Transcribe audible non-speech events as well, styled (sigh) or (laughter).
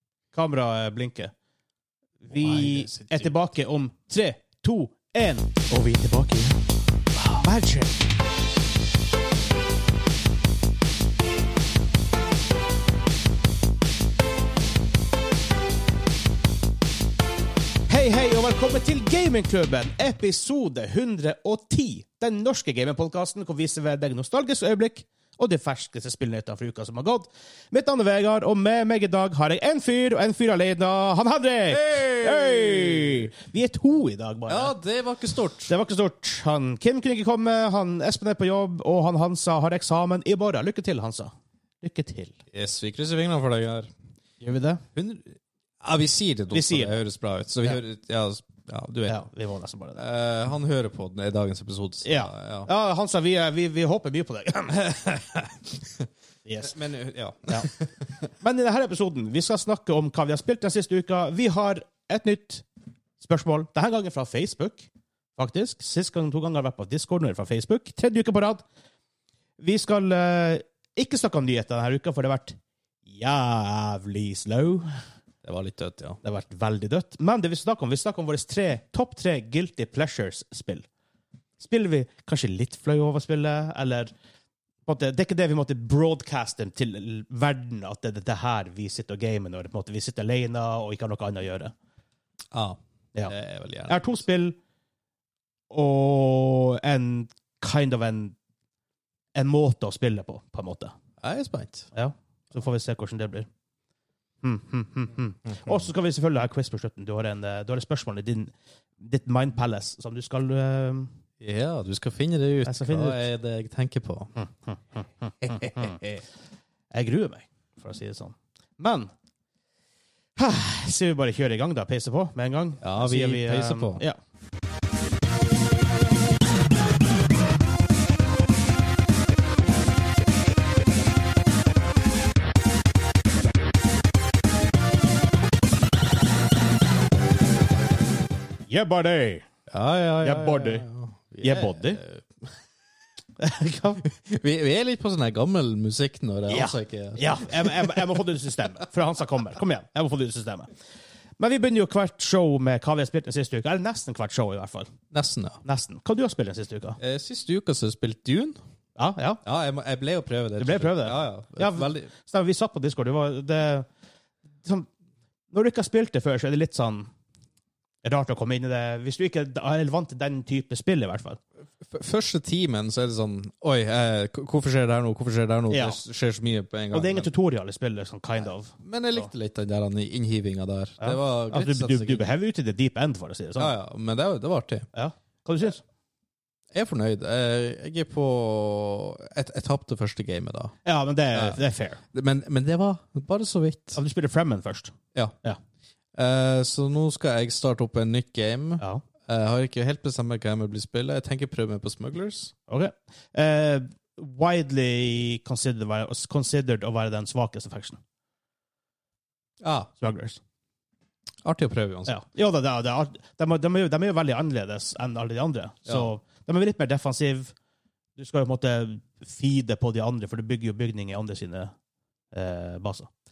Kameraet blinker. Nei, Vi det er så er dypt. tilbake om tre, to, én. Og vi er tilbake igjen. Magic. Hei, hei, og velkommen til Gamingklubben, episode 110. Den norske gamingpodkasten hvor vi serverer deg nostalgiske øyeblikk og de ferskeste spillnyhetene fra uka som har gått. Mitt navn er Vegard, og med meg i dag har jeg en fyr, og en fyr alene. Han Henrik! Hei! Hei! Vi er to i dag, bare. Ja, det var ikke stort. Det var ikke stort. Han Kim kunne ikke komme, han Espen er på jobb, og han Hansa har eksamen i morgen. Lykke til, Hansa. Lykke til. Yes, vi krysser fingrene for deg her. Gjør vi det? Hundre- Ja, vi sier det, Vi sier det. høres bra ut. Så vi Ja. hører Ja, s- ja du vet. Ja, vi må nesten bare det. Eh, han hører på den i dagens episode. så- Ja. ja. ja Hansa, vi, er- vi, vi håper mye på deg. (laughs) yes. Men eh, ja. Ja. Men i denne episoden vi skal snakke om hva vi har spilt den siste uka. Vi har et nytt spørsmål. Denne gangen fra Facebook, faktisk. Sist gang to ganger har jeg vært på Discord, nå er det fra Facebook. Tredje uke på rad. Vi skal eh, ikke snakke om nyheter denne uka, for det har vært jævlig slow. Det var litt dødt, ja. Det har vært veldig dødt. Men det vi snakker om, vi snakker om våre tre, topp tre Guilty Pleasures-spill. Spiller vi kanskje litt fløy over spillet, eller på en måte, Det er ikke det vi måtte broadcaste til l- verden, at det er dette her vi sitter og gamer når på en måte, vi sitter alene og ikke har noe annet å gjøre. Ja, Ja. det er veldig Jeg gjerne. har to spill og en kind of en, en måte å spille på, på en måte. Jeg er spent. Ja. Så får vi se hvordan det blir. Mm, mm, mm, mm. Og så skal vi selvfølgelig ha quiz på slutten. Du har, en, eh, du har et spørsmål i din, ditt Mind Palace som du skal eh, Ja, du skal finne det ut. Mm. Jeg skal finne Hva det er det jeg tenker på? Jeg gruer meg, for å si det sånn. Men så vi bare kjører i gang, da. Peiser på med en gang. Ja, Så vi sier eh, peiser på. Ja. Yeah, buddy! Ja, ja, ja. Jeg body. Vi Jeg er- (laughs) body. (laughs) Vi, vi er litt på sånn her gammel musikk når jeg Ja. altså ikke Ja, jeg, jeg, jeg må få det ut i systemet. For han som kommer. Kom igjen. jeg må få det ut i systemet. Men vi begynner jo hvert show med hva vi har spilt den siste uka. Eller nesten hvert show, i hvert fall. Nesten, ja. Nesten. Hva du har spilt den siste uka? Eh, Siste uka så spilte Dune. Ja, ja. Ja, jeg, må- jeg ble å prøve det. Du ble å prøve det? Ja, ja. Ja, Veldig, Stemmer, vi satt på Discord. Det var, det, sånn, når du ikke har spilt det før, så er det litt sånn rart å komme inn i det. Hvis du ikke er vant til den type spill, i hvert fall. f- første timen så er det sånn Oi, eh, k- hvorfor skjer det her nå? Hvorfor skjer det her nå? Ja. Det skjer så mye på en gang. Og det er ingen tutorial i spillet, sånn kind of. men, men jeg likte litt den der innhivinga der. Det var greit. Altså, du, du, satsing. du behøver ut i the deep end, for å si det ja, sånn. ja, men det, var- det var artig. Ja. Hva du syns du? Jeg er fornøyd. Eh, Jeg er på Jeg, jeg tapte første gamet, da. Ja, men det, er- Ja. det er fair. Men, men det var bare så vidt. Ja, Du spiller Fremmen først. Eh, Så nå skal jeg starte opp en nytt game. Ja. Jeg har ikke helt bestemt meg hva jeg vil spille. Jeg tenker prøve meg på Smugglers. Ok. Eh, widely considered, å være- considered å være den svakeste faction. Ja, Smugglers. Artig å prøve uansett. Ja. Jo, da, da, da, de, er- de, er jo, de er jo veldig annerledes enn alle de andre. Så de er litt mer defensive. Du skal jo på en måte feede på de andre, for du bygger jo bygninger i andre sine eh, baser.